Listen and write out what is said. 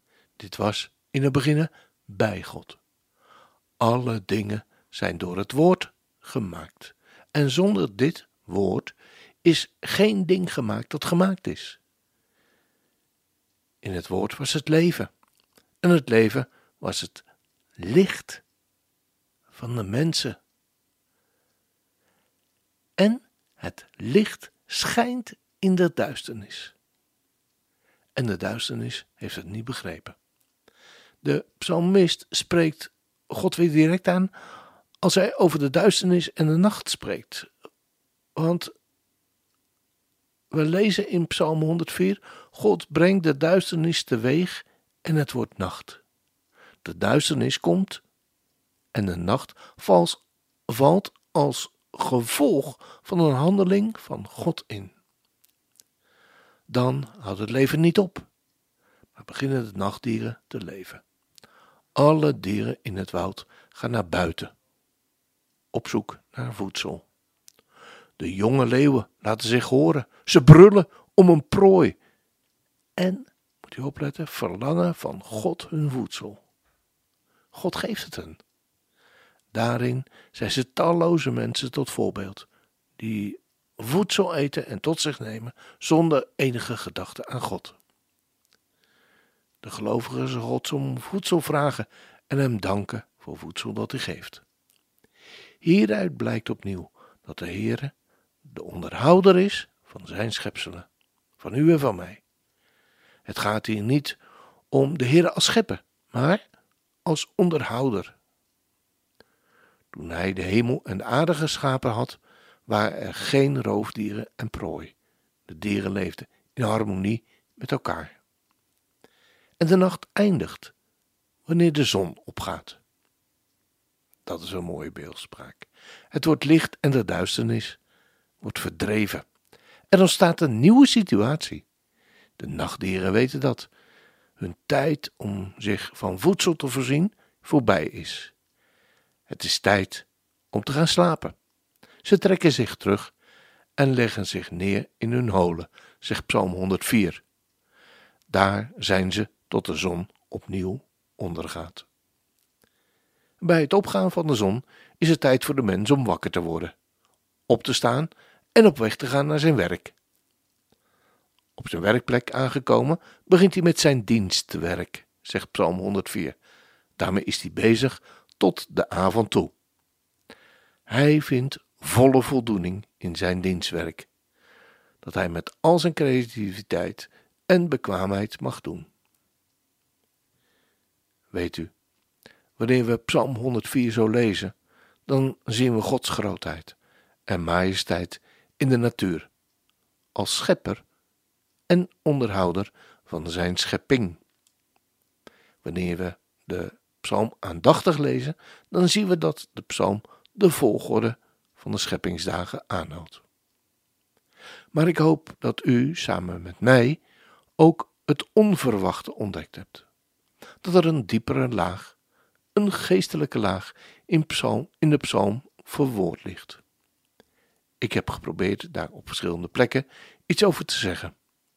Dit was in het begin bij God. Alle dingen zijn door het woord gemaakt. En zonder dit woord is geen ding gemaakt dat gemaakt is. In het woord was het leven. En het leven was het licht van de mensen. En het licht schijnt in de duisternis. En de duisternis heeft het niet begrepen. De psalmist spreekt God weer direct aan als hij over de duisternis en de nacht spreekt. Want we lezen in Psalm 104: God brengt de duisternis teweeg en het wordt nacht. De duisternis komt en de nacht valt als gevolg van een handeling van God in. Dan houdt het leven niet op, maar beginnen de nachtdieren te leven. Alle dieren in het woud gaan naar buiten, op zoek naar voedsel. De jonge leeuwen laten zich horen, ze brullen om een prooi. En, moet u opletten, verlangen van God hun voedsel. God geeft het hen. Daarin zijn ze talloze mensen tot voorbeeld, die voedsel eten en tot zich nemen zonder enige gedachte aan God. De gelovigen zullen God om voedsel vragen en hem danken voor voedsel dat hij geeft. Hieruit blijkt opnieuw dat de Heere de onderhouder is van zijn schepselen, van u en van mij. Het gaat hier niet om de Heere als schepper, maar als onderhouder. Toen hij de hemel en de aarde geschapen had, waren er geen roofdieren en prooi. De dieren leefden in harmonie met elkaar. En de nacht eindigt wanneer de zon opgaat. Dat is een mooie beeldspraak. Het wordt licht en de duisternis wordt verdreven. Er ontstaat een nieuwe situatie. De nachtdieren weten dat hun tijd om zich van voedsel te voorzien voorbij is. Het is tijd om te gaan slapen. Ze trekken zich terug en leggen zich neer in hun holen, zegt Psalm 104. Daar zijn ze tot de zon opnieuw ondergaat. Bij het opgaan van de zon is het tijd voor de mens om wakker te worden, op te staan en op weg te gaan naar zijn werk. Op zijn werkplek aangekomen begint hij met zijn dienstwerk, zegt Psalm 104. Daarmee is hij bezig tot de avond toe. Hij vindt volle voldoening in zijn dienstwerk, dat hij met al zijn creativiteit en bekwaamheid mag doen. Weet u, wanneer we Psalm 104 zo lezen, dan zien we Gods grootheid en majesteit in de natuur, als schepper en onderhouder van zijn schepping. Wanneer we de psalm aandachtig lezen, dan zien we dat de psalm de volgorde van de scheppingsdagen aanhoudt. Maar ik hoop dat u samen met mij ook het onverwachte ontdekt hebt. Dat er een diepere laag, een geestelijke laag in, psalm, in de psalm verwoord ligt. Ik heb geprobeerd daar op verschillende plekken iets over te zeggen.